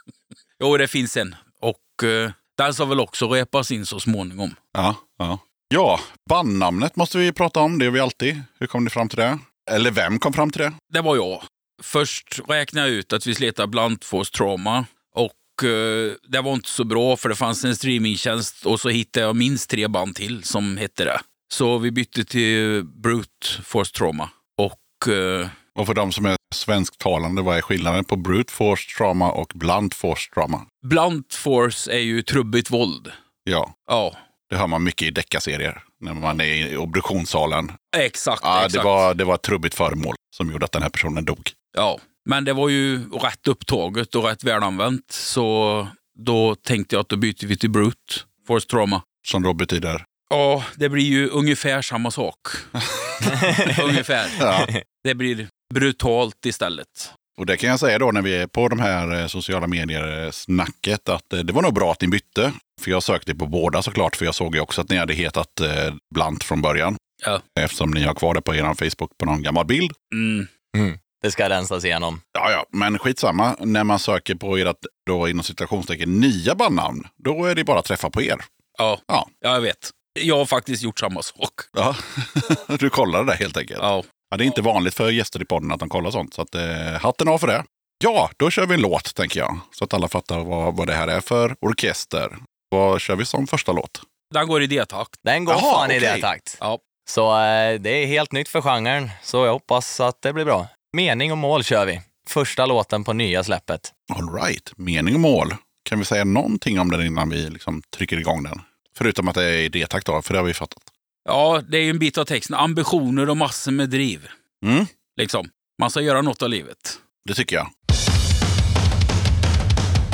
jo, det finns en. Och eh, den ska väl också repas in så småningom. Ja, ja. Ja, bandnamnet måste vi prata om. Det gör vi alltid. Hur kom ni fram till det? Eller vem kom fram till det? Det var jag. Först räknade jag ut att vi sletade Blandfors Trauma. Och eh, det var inte så bra för det fanns en streamingtjänst och så hittade jag minst tre band till som hette det. Så vi bytte till Brute Force Trauma. Och eh, Och för de som är svensktalande, vad är skillnaden på brute force trauma och blunt force trauma? Blunt Force är ju trubbigt våld. Ja, Ja, det hör man mycket i deckarserier när man är i obduktionssalen. exakt. Ja, exakt. det, var, det var ett trubbigt föremål som gjorde att den här personen dog. Ja, men det var ju rätt upptaget och rätt välanvänt. Så då tänkte jag att då byter vi till Brute Force Trauma. Som då betyder... Ja, det blir ju ungefär samma sak. ungefär. Ja. Det blir brutalt istället. Och det kan jag säga då när vi är på de här eh, sociala medier-snacket att eh, det var nog bra att ni bytte. För jag sökte på båda såklart, för jag såg ju också att ni hade hetat eh, Blant från början. Ja. Eftersom ni har kvar det på er Facebook på någon gammal bild. Mm. Det ska rensas igenom. Ja, ja, men skitsamma. När man söker på ert, då inom citationstecken, nya bandnamn, då är det bara att träffa på er. Ja, Ja. ja. jag vet. Jag har faktiskt gjort samma sak. Ja. du kollar det där helt enkelt. Ja. Ja. det är inte vanligt för gäster i podden att de kollar sånt, så att, eh, hatten av för det. Ja, då kör vi en låt, tänker jag. Så att alla fattar vad, vad det här är för orkester. Vad kör vi som första låt? Den går i D-takt. Den går Jaha, fan i okej. det takt. Ja. Så eh, det är helt nytt för genren, så jag hoppas att det blir bra. Mening och mål kör vi. Första låten på nya släppet. All right, mening och mål. Kan vi säga någonting om den innan vi liksom trycker igång den? Förutom att det är i D-takt då, för det har vi fattat. Ja, det är ju en bit av texten. Ambitioner och massor med driv. Mm. Liksom. Man ska göra något av livet. Det tycker jag.